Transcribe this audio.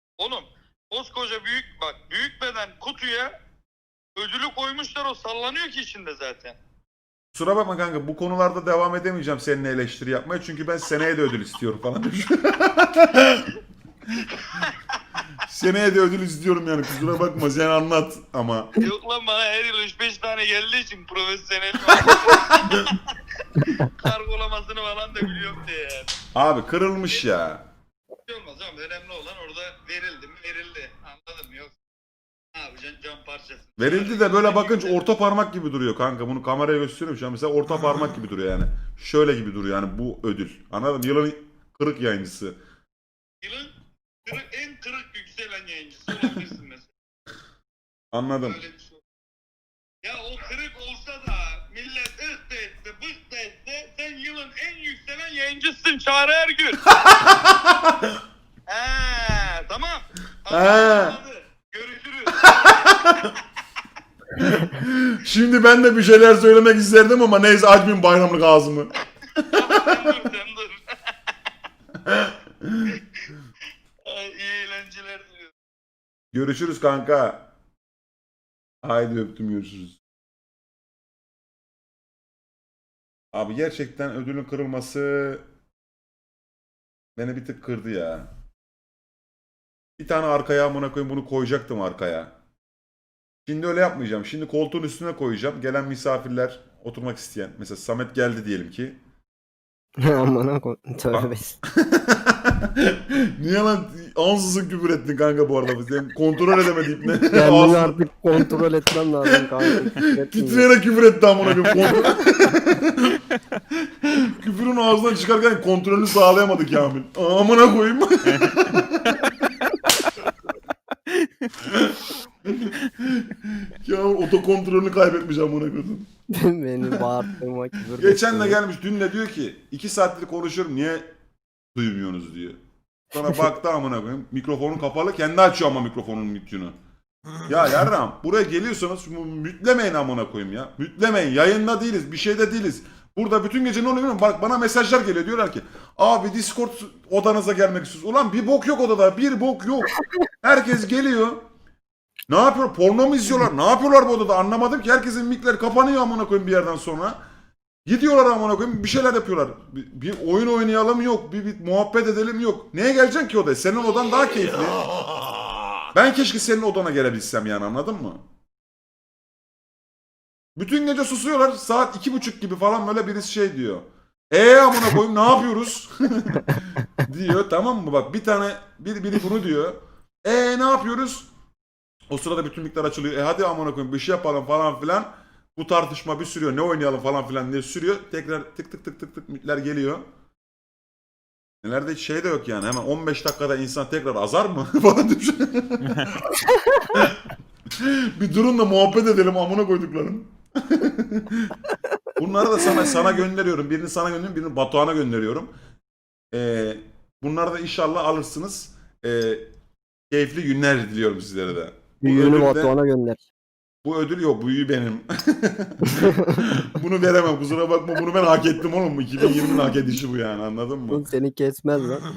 Oğlum koskoca büyük bak büyük beden kutuya ödülü koymuşlar o sallanıyor ki içinde zaten. Kusura bakma kanka bu konularda devam edemeyeceğim seninle eleştiri yapmaya çünkü ben seneye de ödül istiyorum falan. Seneye de ödül istiyorum yani kusura bakma sen anlat ama. Yok lan bana her yıl 3-5 tane geldiği için profesyonel kargolamasını falan da biliyorum diye yani. Abi kırılmış ya. Bir şey olmaz ama önemli olan orada verildi mi verildi. Anladın mı? Yok. Ne yapacaksın cam parçası. Verildi de böyle bakınca orta parmak gibi duruyor kanka. Bunu kameraya gösteriyorum şu an. Mesela orta parmak gibi duruyor yani. Şöyle gibi duruyor yani bu ödül. Anladın mı? Yılın kırık yayıncısı. Yılın kırık, en kırık yükselen yayıncısı olabilirsin mesela. Anladım. Öyle bir şey. Ya o kırık olsa da millet ıh da etti, bık da etti. Sen yılın en yükselen yayıncısın Çağrı Ergün. He tamam. Anladı. Görüşürüz. Şimdi ben de bir şeyler söylemek isterdim ama neyse açmayayım bayramlık ağzımı. sen dur sen dur. İyi eğlenceler diliyorum. Görüşürüz kanka. Haydi öptüm görüşürüz. Abi gerçekten ödülün kırılması beni bir tık kırdı ya. Bir tane arkaya amına koyayım bunu koyacaktım arkaya. Şimdi öyle yapmayacağım. Şimdi koltuğun üstüne koyacağım. Gelen misafirler oturmak isteyen. Mesela Samet geldi diyelim ki. Amına koy. Tövbe. Niye lan ansızın küfür ettin kanka bu arada? Sen kontrol edemedin ne? Kendimi artık kontrol etmem lazım kanka. Titreyerek küfür etti amına koyayım. Kontrol- Küfürün ağzından çıkarken kontrolünü sağlayamadı Kamil. Amına koyayım. Kamil otokontrolünü kaybetmiş amına koydum. Beni bağırttırma küfür Geçen de gelmiş dün de diyor ki iki saattir konuşuyorum niye duymuyorsunuz diyor. Sonra baktı amına koyayım mikrofonu kapalı kendi açıyor ama mikrofonun mütünü. Ya yarram buraya geliyorsanız mütlemeyin amına koyayım ya. Mütlemeyin yayında değiliz bir şeyde değiliz. Burada bütün gece ne oluyor. Bak bana mesajlar geliyor diyorlar ki abi Discord odanıza gelmek istiyoruz. Ulan bir bok yok odada bir bok yok. Herkes geliyor. Ne yapıyor? Porno mu izliyorlar? Ne yapıyorlar bu odada? Anlamadım ki. Herkesin mikleri kapanıyor amına koyayım bir yerden sonra. Gidiyorlar amına koyayım bir şeyler yapıyorlar. Bir, bir oyun oynayalım yok. Bir, bir muhabbet edelim yok. Neye geleceksin ki odaya? Senin odan daha keyifli. Ben keşke senin odana gelebilsem yani anladın mı? Bütün gece susuyorlar. Saat iki buçuk gibi falan böyle birisi şey diyor. Eee amına koyayım ne yapıyoruz? diyor tamam mı? Bak bir tane bir, biri bunu diyor. Eee ne yapıyoruz? O sırada bütün miktar açılıyor. E hadi amına koyayım bir şey yapalım falan filan. Bu tartışma bir sürüyor. Ne oynayalım falan filan diye sürüyor. Tekrar tık tık tık tık tık mikler geliyor. Nelerde hiç şey de yok yani. Hemen 15 dakikada insan tekrar azar mı? falan düşün. bir durun da muhabbet edelim amına koyduklarım. Bunları da sana sana gönderiyorum. Birini sana gönderiyorum, birini Batuhan'a gönderiyorum. Ee, bunları da inşallah alırsınız. Ee, keyifli günler diliyorum sizlere de. Büyüğünü Batuhan'a gönder. Bu ödül yok. Büyüğü benim. bunu veremem. Kusura bakma. Bunu ben hak ettim oğlum. 2020'nin hak edişi bu yani. Anladın mı? Bu seni kesmez lan.